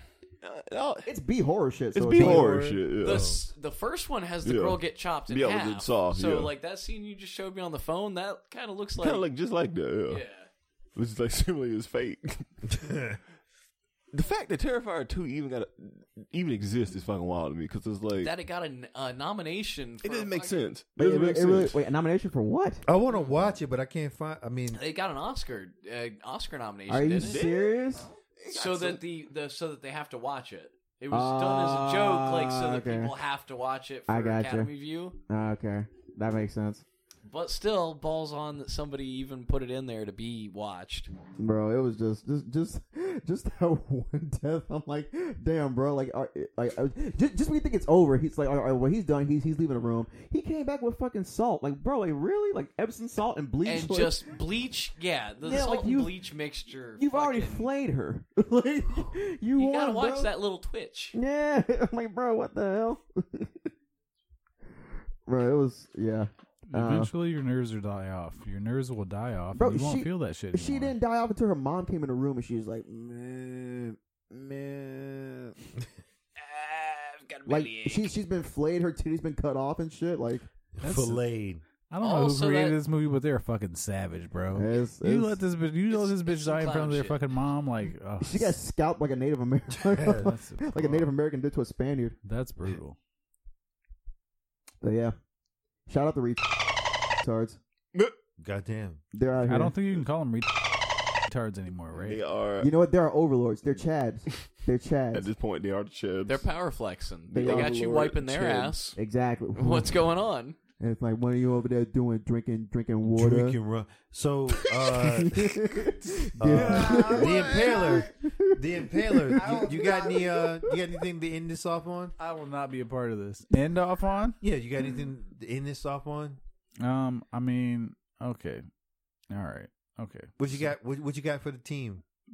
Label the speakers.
Speaker 1: Oh,
Speaker 2: It's B horror shit.
Speaker 1: it's
Speaker 2: so
Speaker 1: B horror
Speaker 3: horror.
Speaker 1: shit. Yeah.
Speaker 4: the s- the first one has the
Speaker 1: Yeah.
Speaker 4: girl get chopped in
Speaker 1: Yeah, with
Speaker 4: half.
Speaker 1: the saw,
Speaker 4: so
Speaker 1: yeah.
Speaker 4: like that scene you just showed me on the phone, that kind of looks like,
Speaker 1: kind of like just like that. Yeah,
Speaker 4: yeah.
Speaker 1: which is like similarly is fake. the fact that Terrifier two even got a, even exists is fucking wild to me because it's like
Speaker 4: That it got a, n- a nomination. For
Speaker 1: it doesn't
Speaker 4: a
Speaker 1: make
Speaker 4: fucking-
Speaker 1: sense. It
Speaker 2: Wait, it
Speaker 1: doesn't
Speaker 2: really-
Speaker 1: make
Speaker 2: it really-
Speaker 1: sense.
Speaker 2: wait, a nomination for what?
Speaker 3: I want to watch it, but I can't find. I mean,
Speaker 4: It got an Oscar uh, Oscar nomination.
Speaker 2: Are you
Speaker 4: didn't it?
Speaker 2: serious?
Speaker 4: so that the, the so that they have to watch it. It was done as a joke, like so
Speaker 2: Ah,
Speaker 4: that
Speaker 2: okay.
Speaker 4: people have to watch it for
Speaker 2: I gotcha.
Speaker 4: Academy View.
Speaker 2: Ah, okay, that makes sense,
Speaker 4: But still, balls on that somebody even put it in there to be watched.
Speaker 2: bro. It was just just just just that one death. I'm like, damn, bro. Like, are, like I- just, just when you think it's over, he's like, all right, well, he's done. He's he's leaving the room. He came back with fucking salt. Like, bro, like really, like Epsom salt and bleach.
Speaker 4: and
Speaker 2: like,
Speaker 4: just bleach. Yeah, the
Speaker 2: Yeah,
Speaker 4: salt
Speaker 2: like
Speaker 4: and
Speaker 2: you-
Speaker 4: bleach mixture.
Speaker 2: you've already flayed her. like, you,
Speaker 4: You
Speaker 2: won,
Speaker 4: gotta watch
Speaker 2: bro.
Speaker 4: that little twitch.
Speaker 2: Yeah, I'm like, bro, what the hell? Bro, it was yeah. Uh,
Speaker 5: Eventually, your nerves will die off. Your nerves will die off.
Speaker 2: Bro,
Speaker 5: and you won't
Speaker 2: she-
Speaker 5: feel that shit.
Speaker 2: she
Speaker 5: anymore.
Speaker 2: didn't die off until her mom came in the room and she was like, man, man.
Speaker 4: Ah,
Speaker 2: like she she's been flayed, her titty's been cut off and shit. Like
Speaker 5: That's- I don't know who created this movie, but they're fucking savage, bro.
Speaker 2: It's-
Speaker 5: you
Speaker 2: it's-
Speaker 5: let this bitch, you let this bitch die in
Speaker 2: some
Speaker 5: front of
Speaker 2: clown
Speaker 5: their
Speaker 2: shit.
Speaker 5: fucking mom, like, oh,
Speaker 2: She got scalped like a Native American, like a Native American did to a Spaniard.
Speaker 5: That's brutal.
Speaker 2: But yeah, shout out to Reach Tards.
Speaker 3: Goddamn.
Speaker 2: They're out here.
Speaker 5: I don't think you can call them retards anymore, right?
Speaker 1: They are.
Speaker 2: You know what? They're our overlords. They're Chads. They're Chads.
Speaker 1: At this point, they are the chibs.
Speaker 4: They're power flexing. They,
Speaker 2: are
Speaker 4: got you
Speaker 2: overlord
Speaker 4: wiping their
Speaker 2: Chads.
Speaker 4: ass.
Speaker 2: Exactly.
Speaker 4: What's going on?
Speaker 2: And it's like, what are you over there doing? Drinking, drinking water.
Speaker 3: Drinking rum. So, uh, uh, the impaler, the impaler. You, you got any? Uh, you got anything to end this off on?
Speaker 5: I will not be a part of this. uh, End off on?
Speaker 3: Yeah, you got anything to end this off on?
Speaker 5: Um, I mean, okay, all right, okay,
Speaker 3: What you got? What, what you got for the team?